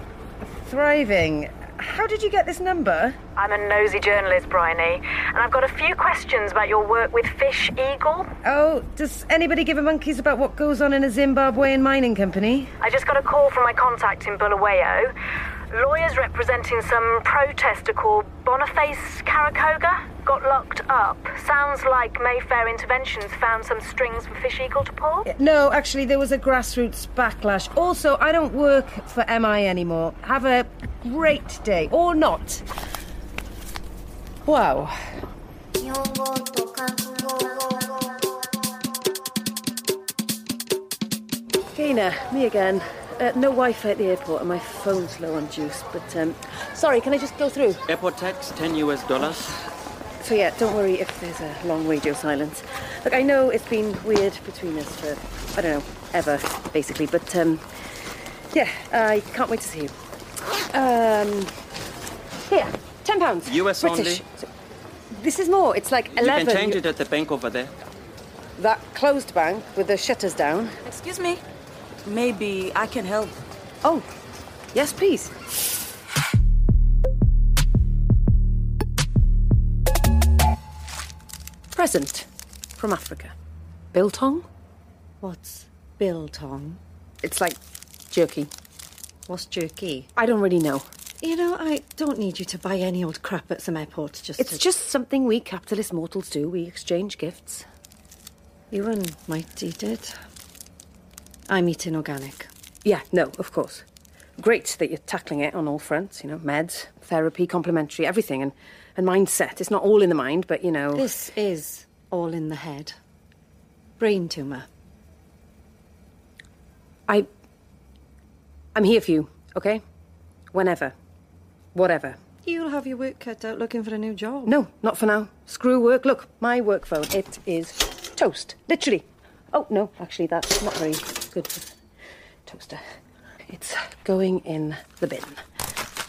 Thriving. How did you get this number? I'm a nosy journalist, Bryony, and I've got a few questions about your work with Fish Eagle. Oh, does anybody give a monkey's about what goes on in a Zimbabwean mining company? I just got a call from my contact in Bulawayo. Lawyers representing some protester called Boniface Karakoga got locked up. Sounds like Mayfair Interventions found some strings for Fish Eagle to pull. No, actually, there was a grassroots backlash. Also, I don't work for MI anymore. Have a great day, or not. Wow. Gainer, me again. Uh, no Wi Fi at the airport, and my phone's low on juice, but um, sorry, can I just go through? Airport tax, 10 US dollars. So, yeah, don't worry if there's a long radio silence. Look, I know it's been weird between us for, I don't know, ever, basically, but um, yeah, I can't wait to see you. Um, here, £10. US British. only. This is more, it's like 11. You can change it at the bank over there. That closed bank with the shutters down. Excuse me? Maybe I can help. Oh, yes, please. Present from Africa. Biltong? What's biltong? It's like jerky. What's jerky? I don't really know. You know, I don't need you to buy any old crap at some airports just It's to... just something we capitalist mortals do. We exchange gifts. Ewan might eat it. I'm eating organic. Yeah, no, of course. Great that you're tackling it on all fronts, you know, meds, therapy, complementary, everything, and, and mindset. It's not all in the mind, but you know. This is all in the head. Brain tumour. I. I'm here for you, okay? Whenever. Whatever. You'll have your work cut out looking for a new job. No, not for now. Screw work. Look, my work phone. It is toast. Literally. Oh, no, actually, that's not very good for the toaster. It's going in the bin.